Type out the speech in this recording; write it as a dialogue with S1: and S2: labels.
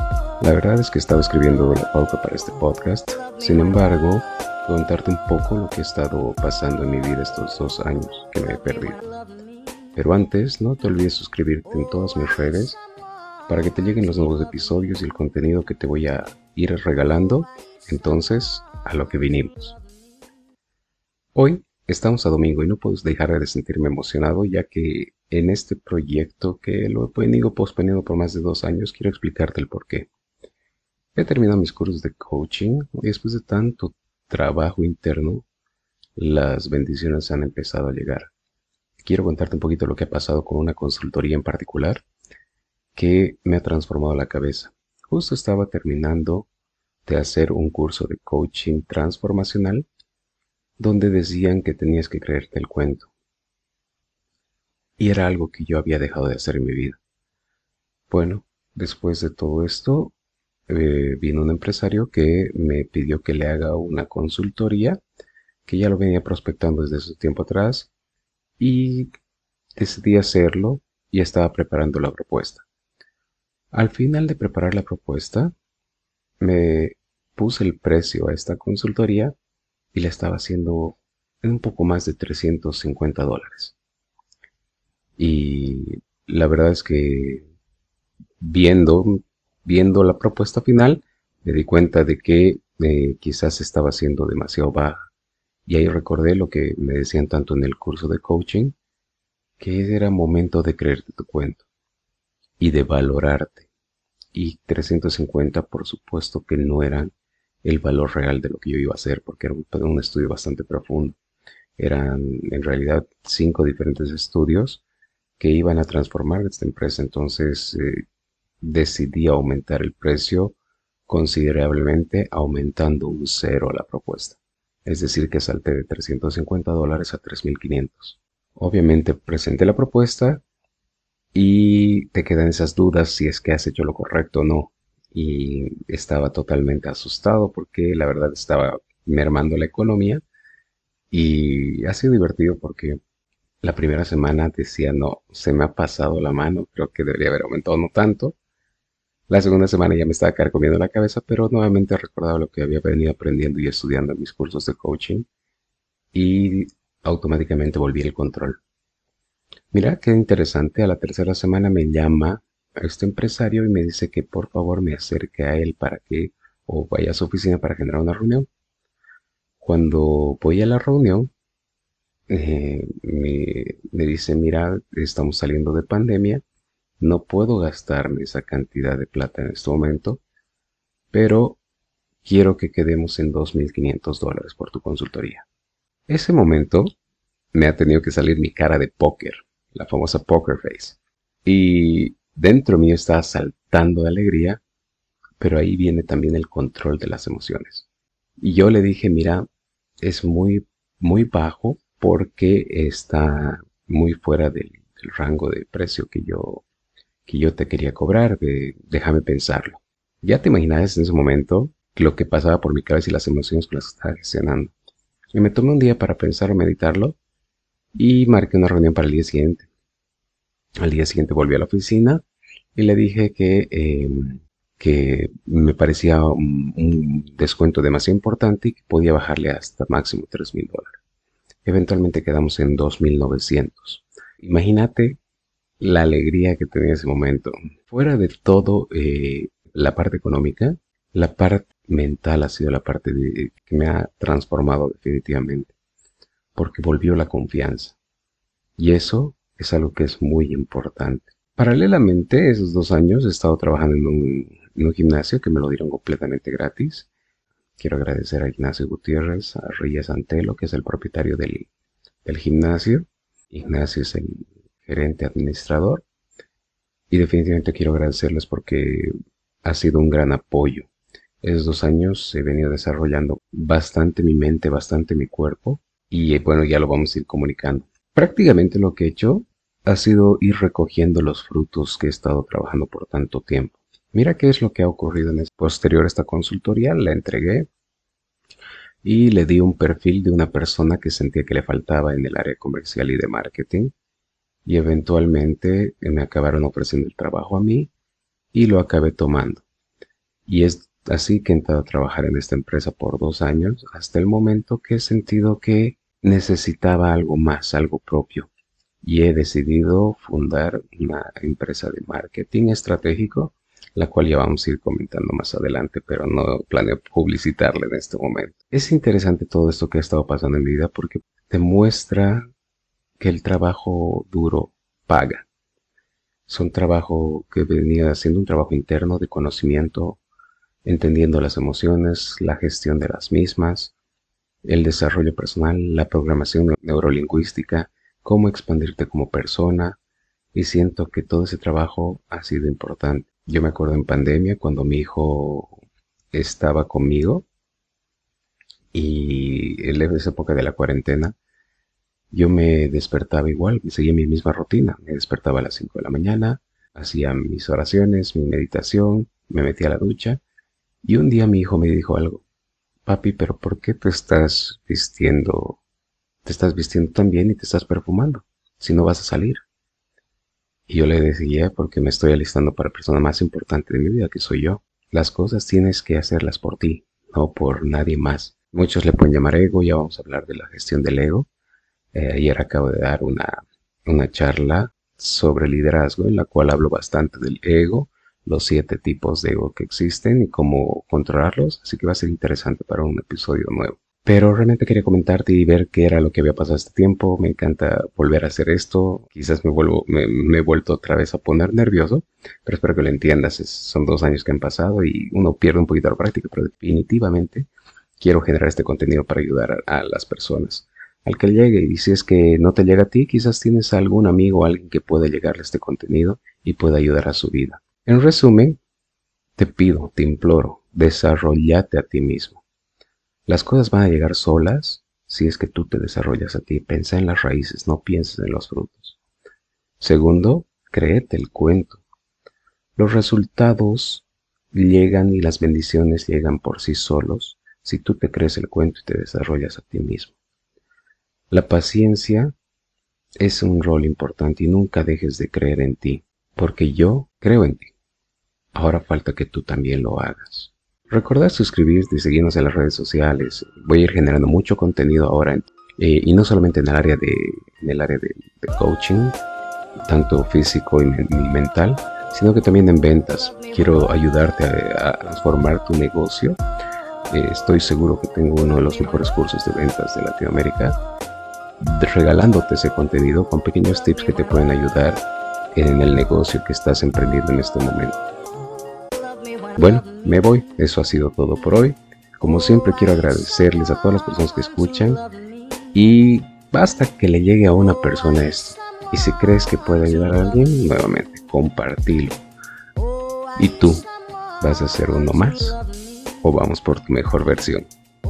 S1: La verdad es que estaba escribiendo la pauta para este podcast, sin embargo, contarte un poco lo que ha estado pasando en mi vida estos dos años que me he perdido. Pero antes, no te olvides suscribirte en todas mis redes para que te lleguen los nuevos episodios y el contenido que te voy a ir regalando. Entonces, a lo que vinimos. Hoy estamos a domingo y no puedo dejar de sentirme emocionado ya que en este proyecto que lo he venido posponiendo por más de dos años quiero explicarte el por qué. He terminado mis cursos de coaching y después de tanto trabajo interno las bendiciones han empezado a llegar. Quiero contarte un poquito lo que ha pasado con una consultoría en particular que me ha transformado la cabeza. Justo estaba terminando de hacer un curso de coaching transformacional donde decían que tenías que creerte el cuento. Y era algo que yo había dejado de hacer en mi vida. Bueno, después de todo esto, eh, vino un empresario que me pidió que le haga una consultoría, que ya lo venía prospectando desde ese tiempo atrás, y decidí hacerlo y estaba preparando la propuesta. Al final de preparar la propuesta, me puse el precio a esta consultoría y la estaba haciendo en un poco más de 350 dólares. Y la verdad es que viendo, viendo la propuesta final, me di cuenta de que eh, quizás estaba siendo demasiado baja. Y ahí recordé lo que me decían tanto en el curso de coaching, que era momento de creerte tu cuento y de valorarte. Y 350 por supuesto que no eran el valor real de lo que yo iba a hacer, porque era un, estudio bastante profundo. Eran en realidad cinco diferentes estudios que iban a transformar esta empresa, entonces eh, decidí aumentar el precio considerablemente, aumentando un cero a la propuesta. Es decir, que salté de 350 dólares a 3.500. Obviamente presenté la propuesta y te quedan esas dudas si es que has hecho lo correcto o no y estaba totalmente asustado porque la verdad estaba mermando la economía y ha sido divertido porque la primera semana decía no, se me ha pasado la mano, creo que debería haber aumentado no tanto. La segunda semana ya me estaba carcomiendo la cabeza, pero nuevamente recordaba lo que había venido aprendiendo y estudiando en mis cursos de coaching y automáticamente volví el control. Mira qué interesante, a la tercera semana me llama a este empresario y me dice que por favor me acerque a él para que o vaya a su oficina para generar una reunión. Cuando voy a la reunión, eh, me, dice, mira, estamos saliendo de pandemia, no puedo gastarme esa cantidad de plata en este momento, pero quiero que quedemos en 2.500 dólares por tu consultoría. Ese momento me ha tenido que salir mi cara de póker, la famosa poker face. Y Dentro mío estaba saltando de alegría, pero ahí viene también el control de las emociones. Y yo le dije, mira, es muy, muy bajo porque está muy fuera del, rango de precio que yo, que yo te quería cobrar. déjame pensarlo. Ya te imaginas en ese momento lo que pasaba por mi cabeza y las emociones con las que estaba gestionando. Y me tomé un día para pensar, meditarlo y marqué una reunión para el día siguiente. Al día siguiente volví a la oficina y le dije que, em, que me parecía un, descuento demasiado importante y que podía bajarle hasta máximo 3 mil dólares. Eventualmente quedamos en 2.900. Imagínate la alegría que tenía ese momento. Fuera de todo eh, la parte económica, la parte mental ha sido la parte que me ha transformado definitivamente. Porque volvió la confianza. Y eso es algo que es muy importante. Paralelamente, esos dos años he estado trabajando en un, gimnasio que me lo dieron completamente gratis. Quiero agradecer a Ignacio Gutiérrez, a Reyes Antelo, que es el propietario del, del gimnasio. Ignacio es el gerente administrador. Y definitivamente quiero agradecerles porque ha sido un gran apoyo. Esos dos años he venido desarrollando bastante mi mente, bastante mi cuerpo. Y bueno, ya lo vamos a ir comunicando. Prácticamente lo que he hecho ha sido ir recogiendo los frutos que he estado trabajando por tanto tiempo. Mira qué es lo que ha ocurrido en el posterior a esta consultoría, la entregué y le di un perfil de una persona que sentía que le faltaba en el área comercial y de marketing y eventualmente me acabaron ofreciendo el trabajo a mí y lo acabé tomando. Y es así que he entrado a trabajar en esta empresa por dos años hasta el momento que he sentido que necesitaba algo más, algo propio. Y he decidido fundar una empresa de marketing estratégico, la cual ya vamos a ir comentando más adelante, pero no planeo publicitarla en este momento. Es interesante todo esto que ha estado pasando en mi vida porque demuestra que el trabajo duro paga. Es un trabajo que venía haciendo un trabajo interno de conocimiento, entendiendo las emociones, la gestión de las mismas, el desarrollo personal, la programación neurolingüística, cómo expandirte como persona, y siento que todo ese trabajo ha sido importante. Yo me acuerdo en pandemia cuando mi hijo estaba conmigo y en esa época de la cuarentena, yo me despertaba igual, seguía mi misma rutina. Me despertaba a las 5 de la mañana, hacía mis oraciones, mi meditación, me metía a la ducha y un día mi hijo me dijo algo papi, pero ¿por qué te estás vistiendo, te estás vistiendo tan bien y te estás perfumando si no vas a salir? Y yo le decía, porque me estoy alistando para la persona más importante de mi vida, que soy yo. Las cosas tienes que hacerlas por ti, no por nadie más. Muchos le pueden llamar ego, ya vamos a hablar de la gestión del ego. Eh, ayer acabo de dar una, una charla sobre liderazgo en la cual hablo bastante del ego los siete tipos de ego que existen y cómo controlarlos, así que va a ser interesante para un episodio nuevo. Pero realmente quería comentarte y ver qué era lo que había pasado este tiempo. Me encanta volver a hacer esto. Quizás me vuelvo, me, he vuelto otra vez a poner nervioso, pero espero que lo entiendas. son dos años que han pasado y uno pierde un poquito la práctica, pero definitivamente quiero generar este contenido para ayudar a, las personas al que llegue. Y si es que no te llega a ti, quizás tienes algún amigo o alguien que pueda llegarle este contenido y pueda ayudar a su vida. En resumen, te pido, te imploro, desarrollate a ti mismo. Las cosas van a llegar solas si es que tú te desarrollas a ti. Pensa en las raíces, no pienses en los frutos. Segundo, créete el cuento. Los resultados llegan y las bendiciones llegan por sí solos si tú te crees el cuento y te desarrollas a ti mismo. La paciencia es un rol importante y nunca dejes de creer en ti, porque yo creo en ti. Ahora falta que tú también lo hagas. Recordad suscribirte y seguirnos en las redes sociales. Voy a ir generando mucho contenido ahora eh, y no solamente en el área de, en el área de, coaching, tanto físico y, mental, sino que también en ventas. Quiero ayudarte a, transformar tu negocio. Eh, estoy seguro que tengo uno de los mejores cursos de ventas de Latinoamérica, regalándote ese contenido con pequeños tips que te pueden ayudar en el negocio que estás emprendiendo en este momento. Bueno, me voy. Eso ha sido todo por hoy. Como siempre quiero agradecerles a todas las personas que escuchan y basta que le llegue a una persona esto. Y si crees que puede ayudar a alguien, nuevamente, compartilo. ¿Y tú? ¿Vas a ser uno más? ¿O vamos por tu mejor versión?